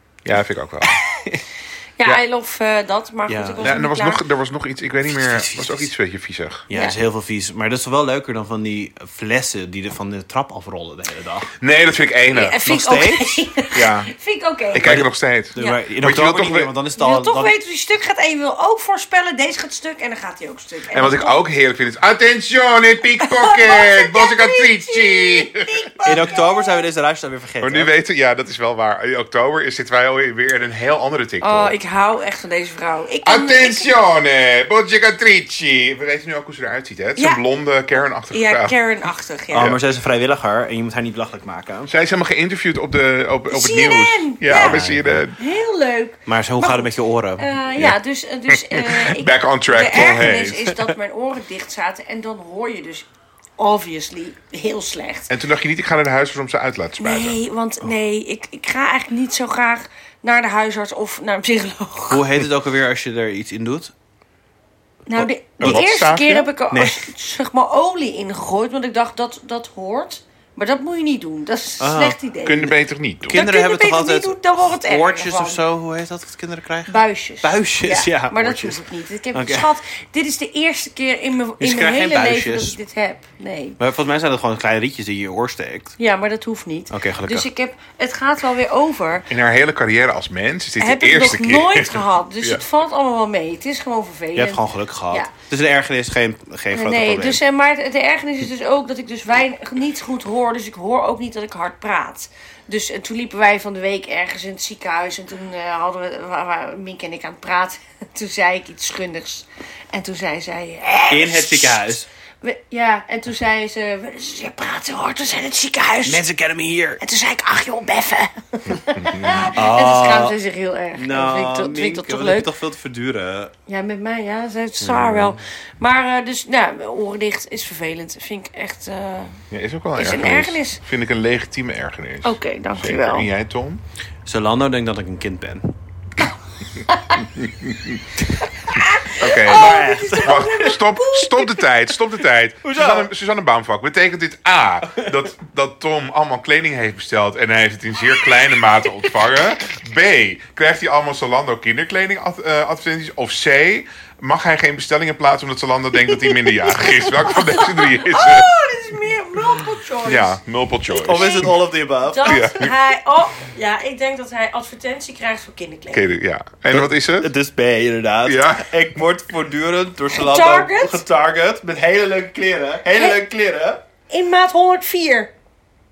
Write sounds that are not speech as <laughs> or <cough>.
ja, vind ik ook wel. Ja, Ja. I love eh, dat, maar Ja. goed, ik was Ja, en er nog was, niet klaar. nog, er was nog iets, ik weet niet meer, er was ook iets een beetje viezig. Ja, Ja. dat is heel veel vies. Maar dat is wel leuker dan van die flessen die er van de trap afrollen de hele dag. Nee, dat vind ik Eh, enig. vind, ik nog oké. steeds? Ja. <laughs> vind ik oké. Ik kijk het nog steeds. Ja. Maar Dus in wil oktober toch niet meer, we- want dan is het Je al... wil toch dan- weten hoe die stuk gaat en je wil ook voorspellen, deze gaat stuk en dan gaat die ook stuk. Oh, En wat ik ook heerlijk vind is... Attenzione, <laughs> pickpocket! Bossi Catrici! In oktober zijn we deze luisteraar weer vergeten. Maar nu weten... Ja, dat is wel waar. In oktober is- zitten wij alweer weer in een heel andere TikTok. Oh, ik hou echt van deze vrouw. Ik kan- Attenzione, Bossi Catrici! eh, We weten nu ook hoe ze eruit ziet, hè? Het is Ja. een blonde, ik- Karen-achtige Ja, vrouw. Karen-achtig, ja. Oh, maar zij is een vrijwilliger en je moet haar niet belachelijk maken. Zij is helemaal geïnterviewd op, de, op, op het CNN, nieuws. Ja, ja. we zien het. Heel leuk. Maar zo, hoe Maar gaat het met goed, je oren? Eh, ja, dus... eh, dus <laughs> eh, ik, Back on track, De Tom ergernis Hayes. is dat mijn oren dicht zaten en dan hoor je dus obviously heel slecht. En toen dacht je niet, ik ga naar de huisarts om ze uit te laten spuiten. Nee, want Oh. nee, ik, ik ga eigenlijk niet zo graag naar de huisarts of naar een psycholoog. Hoe heet het ook alweer als je er iets in doet? Nou, de, de wat eerste staafje? keer heb ik er Nee. als- zeg maar olie in gegooid, want ik dacht dat dat hoort. Maar dat moet je niet doen. Dat is een Ah. slecht idee. Kun je beter niet doen. Kinderen hebben toch beter niet altijd doen, dan wordt het erger oortjes van. of zo? Hoe heet dat wat kinderen krijgen? Buisjes. Buisjes, ja, maar oortjes. dat hoef ik niet. Ik heb Oké. schat, dit is de eerste keer in mijn, Dus in mijn je krijgt geen hele leven dat buisjes? ik dit heb. Nee. Maar volgens mij zijn dat gewoon kleine rietjes die je in je oor steekt. Ja, maar dat hoeft niet. Oké, gelukkig. Dus ik heb, het gaat wel weer over. In haar hele carrière als mens is dit heb de ik nog eerste keer. nooit gehad. Dus <laughs> Ja. het valt allemaal wel mee. Het is gewoon vervelend. Je hebt gewoon geluk gehad. Ja. Dus de ergernis, geen, geen grote Nee, probleem. dus, eh, maar de de ergernis is dus ook dat ik dus weinig, niet goed hoor. Dus ik hoor ook niet dat ik hard praat. Dus eh, toen liepen wij van de week ergens in het ziekenhuis. En toen eh, hadden we, wa- wa- Mink en ik aan het praten. <laughs> Toen zei ik iets schundigs. En toen zei zij... eh, In het ziekenhuis. we- ja, en toen zei ze... "We- Je praat heel hard, we zijn in het ziekenhuis. Mensen kennen me hier. En toen zei ik, ach joh, <laughs> beffen. En toen Oh. schaamde ze zich heel erg. Nou, dat vind ik, to- vind ik Nienke, dat toch wat heb je leuk. toch veel te verduren. Ja, met mij, ja. Ze heeft zwaar wel. Maar eh, dus, nou, mijn oren dicht is vervelend. Vind ik echt... eh, <laughs> Ja, is ook wel een Is een ergernis. ergernis. Vind ik een legitieme ergernis. Oké, dankjewel. En jij, Tom? Zalando denkt dat ik een kind ben. Oké. Wacht, stop, stop de tijd, stop de <laughs> tijd. Hoezo? Suzanne, Suzanne Baumvak, betekent dit A, dat, dat Tom allemaal kleding heeft besteld en hij heeft het in zeer kleine <laughs> mate ontvangen? B, krijgt hij allemaal Zalando kinderkleding ad- eh, advertenties? Of C, mag hij geen bestellingen plaatsen omdat Zalando denkt dat hij minderjarig is? Welke van deze drie is het? Oh, dit is meer multiple choice. <laughs> Ja, multiple Of choice. is het all of the above? Dat Ja. hij... Oh, ja, ik denk dat hij advertentie krijgt voor kinderkleding. Oké, ja. En wat is het? <laughs> Het is B, inderdaad. Ja. Ik word voortdurend door Zalando Getarget? getarget met hele leuke kleren. Hele Hè? leuke kleren. In maat 104.